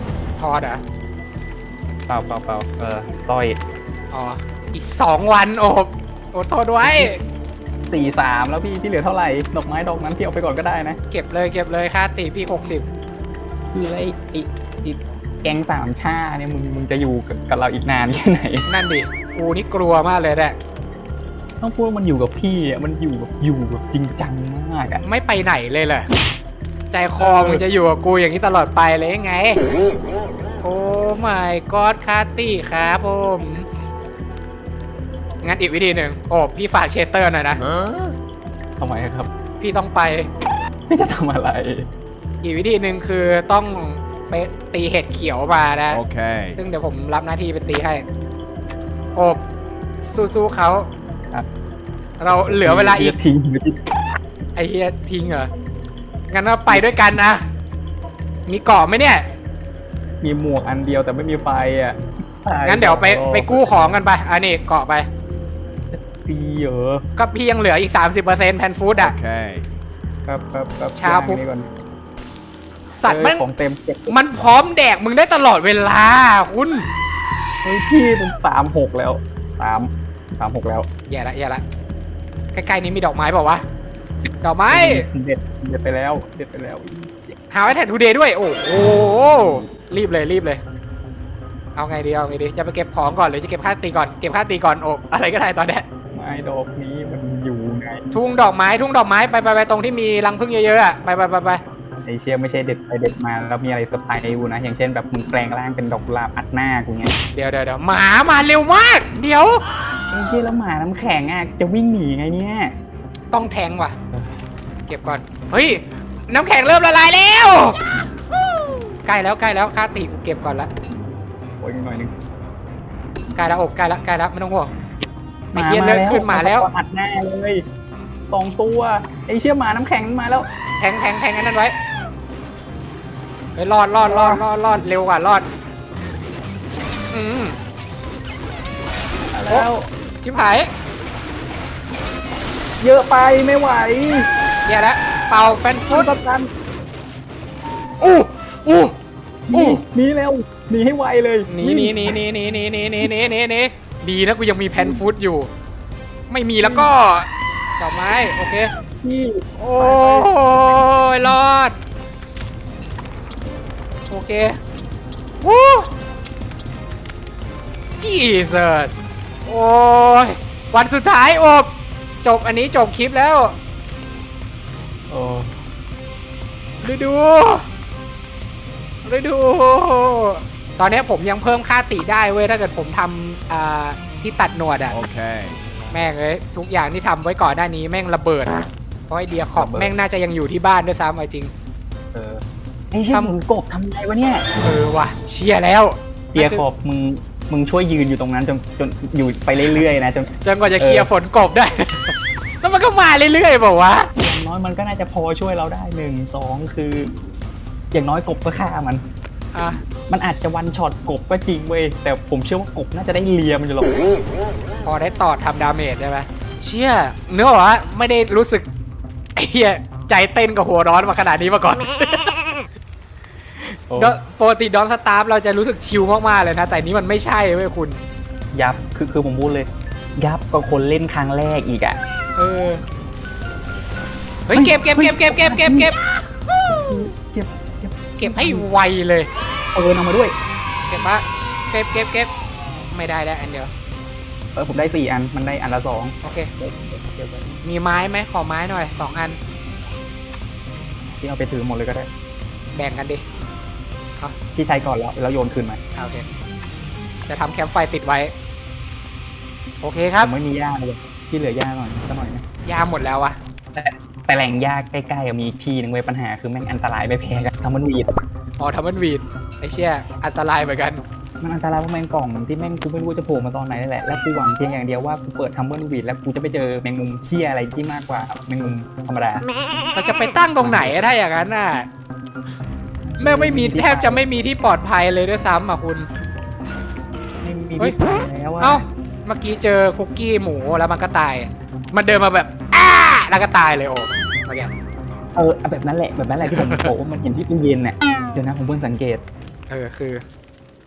ทอดเหรอเปล่าเปล่าเปล่าเออสร้อยอ๋ออีกสองวันโอบโอ้โทษไว้ สี่สามแล้วพี่ที่เหลือเท่าไหร่ดอกไม้ดอกนั้นที่เอาไปก่อนก็ได้นะเก็บเลยเก็บเลยค่าติพี่หกสิบคือไอ้ไอ้ไอ้แก๊งสามชาเนี่ยมึงมึงจะอยู่กับกับเราอีกนานแค่ไหน นั่นดิกูนี่กลัวมากเลยแหละต้องพูดว่ามันอยู่กับพี่อะมันอยู่แบบอยู่แบบจริงจังมากอะไม่ไปไหนเลยเหรอ ใจคอมึงจะอยู่กับกูอย่างนี้ตลอดไปเลยยังไง โอ้ my god คาติครับผม งั้นอีกวิธีหนึ่งโอบพี่ฝากเชสเตอร์หน่อยนะ Huh? ทำไมครับ พี่ต้องไปพี่จะทำอะไร อีกวิธีหนึ่งคือต้องไปตีเห็ดเขียวมานะ Okay. ซึ่งเดี๋ยวผมรับหน้าที่ไปตีให้ โอบสู้ๆเขา ครับ เราเหลือเวลาอีกทีมที่ไอ้เฮียทิ้งเหรอ งั้นเราไปด้วยกันนะ มีเกาะไหมเนี่ย มีหมวกอันเดียวแต่ไม่มีไฟอะงั้นเดี๋ยวไปไปกู้ของกันไป อันนี้เกาะไปปีเหรอก็พี่ยังเหลืออีก 30%แพนฟู้ดอะ Okay. ครับครับครับเช้าปุ๊บย่งนี้ก่อนสัตว์เอ้มัยนของเต็มเก็บมันพร้อมแดกมึงได้ตลอดเวลาคุณเฮ้ยพี่เป็นสามหกแล้วสามสามหกแล้ว แย่ละแย่ละใกล้ๆนี้มีดอกไม้เปล่าวะ ดอกไม้เด็ดเด็ดไปแล้ว เด็ดไปแล้ว หาไว้แทนทูเดย์ด้วย โอ้โหรีบเลยรีบเลย เอาไงดีเอาไงดีจะไปเก็บของก่อนหรือจะเก็บค่าตีก่อนเก็บค่าตีก่อนโอ้อะไรก็ได้ตอนเนี้ยไม้ดอกนี้มันอยู่ไงทุ่งดอกไม้ทุ่งดอกไม้ไปไปไปตรงที่มีรังผึ้งเยอะๆอะไปไปไปไปไอเชียไม่ใช่เด็ดไปเด็ดมาแล้วมีอะไรเซอร์ไพรส์อยู่นะ อย่างเช่นแบบมึงแปลงร่างเป็นดอกกุหลาบอัดหน้ากูเงี้ยเดี๋ยวเดี๋ยวเดี๋ยวหมามาเร็วมาก เดี๋ยวไอเชียแล้วหมาน้ำแข็งอะจะวิ่งหนีไงเนี่ย ต้องแทงว่ะ เก็บก่อน เฮ้ย น้ำแข็งเริ่มละลายแล้ว ใกล้แล้วใกล้แล้วค่าตีกูเก็บก่อนละโอ้ยอีกหน่อยหนึงใกล้แล้วอกใกล้แล้วใกล้แล้วไม่ต้องห่วงไอ้เหี้ยเลือดขึ้นมาแล้ว อัดหน้าเลยสองตัวไอเชี่ยหมาน้ำแข็งมาแล้ว แทงแทงแทงอันนั้นไว้เฮ้ยรอดรอดรอดรอดรอดเร็วกว่ารอด อืมมาแล้วชิบหาย เยอะไปไม่ไหวแย่แล้วเป่าแฟนคุฟุณตประกันอู้อู้หนีอู้หนีเร็วหนีให้ไวเลยหนีหนีหนีหนีหนีหนีหนีหนีหนีหนีหนีดีนะกูยังมีแพนฟุตอยู่ ไม่มีแล้วก็ดอกไม้โอเค พี่โอ้ยรอด โอเควู้ Jesus โอ้ย วันสุดท้ายอบ จบอันนี้จบคลิปแล้วโอ้ฤดูฤดู ตอนนี้ผมยังเพิ่มค่าติได้เว้ยถ้าเกิดผมทำอ่าที่ตัดหนวดอะ Okay. แม่งเลยทุกอย่างที่ทำไว้ก่อนหน้านี้แม่งระเบิด เพราะไอเดียขอบแม่งน่าจะยังอยู่ที่บ้านด้วยซ้ำเอาจริง เออไอ้เชี่ยทำ หมูกบทำไงวะเนี่ยเออว่ะเชียร์แล้วเปียขอบมึงมึงช่วยยืนอยู่ตรงนั้นจนจนอยู่ไปเรื่อยๆนะจนจนกว่าจะเคลียร์ฝนกบได้แล้วมัน ก็มาเรื่อยๆบอกว่าวะอย่างน้อยมันก็น่าจะพอช่วยเราได้หนึ่งสองคือ อย่างน้อยกบก็ฆ่ามัน อะมันอาจจะวันช็อตกบก็จริงเว้ยแต่ผมเชื่อว่ากบน่าจะได้เลียมันอยู่หรอกพอได้ต่อทำดาเมจได้ไหมเชี่ยเนื้อวะไม่ได้รู้สึกไอ้เหี้ยใจเต้นกับหัวร้อนมาขนาดนี้มาก่อน โอ้ก็ปกติดอนสตาร์ฟเราจะรู้สึกชิลมากๆเลยนะ แต่นี้มันไม่ใช่เว้ยคุณ ยับคือคือผมพูดเลย ยับก็คนเล่นครั้งแรกอีกอะ เออ เฮ้ยเก็บเก็บเก็บเก็บเก็บเก็บเก็บเก็บเก็บเก็บให้ไวเลย เออเอามาด้วย เก็บมาเก็บเก็บเก็บไม่ได้แล้วอันเดียว เออผมได้สี่อันมันได้อันละสองโอเคเก็บเก็บเก็บไว้มีไม้ไหมขอไม้หน่อยสองอัน ที่เอาไปถือหมดเลยก็ได้ แบ่งกันดิที่ใช้ก่อนแล้วแล้วโยนคืนมาอะโอเค จะทำแคมป์ไฟติดไว้ โอเคครับผมไม่มีหญ้าเลย ที่เหลือหญ้าหน่อยสักหน่อยนะยาหมดแล้ววะแต่แต่แหล่งหญ้าใกล้ๆอะมีอีกที่หนึงเว้ยปัญหาคือแม่งอันตรายไม่แพ้กันทำมันวีดอ๋อทำมันวีดไอเชี่ยอันตรายเหมือนกัน มันอันตรายเพราะแมงกล่องที่แม่งกูไม่รู้จะโผล่มาตอนไหนนั่นแหละแล้วกูหวังเพียงอย่างเดียวว่ากูเปิดทัมเบิลวีดแล้วกูจะไปเจอแมงมุมเที่ยอะไรที่มากกว่าแมงมุมธรรมดาเราจะไปตั้งตรงไหนอะถ้าอย่างนั้นน่ะแม่งไม่มีแทบจะไม่มีที่ปลอดภัยเลยด้วยซ้ำอะคุณไม่มีเฮ้ยที่ไปแล้วอะเอ้า เมื่อกี้เจอคุกกี้หมูแล้วมันก็ตาย มันเดินมาแบบอ้าแล้วก็ตายเลยโอ้เมื่อกี้เออเอาแบบนั้นแหละแบบนั้นแหละที่ผมบอกว่ามันเห็นที่ตู้เย็นน่ะเดี๋ยวนะผมเพิ่งสังเกต เออคือ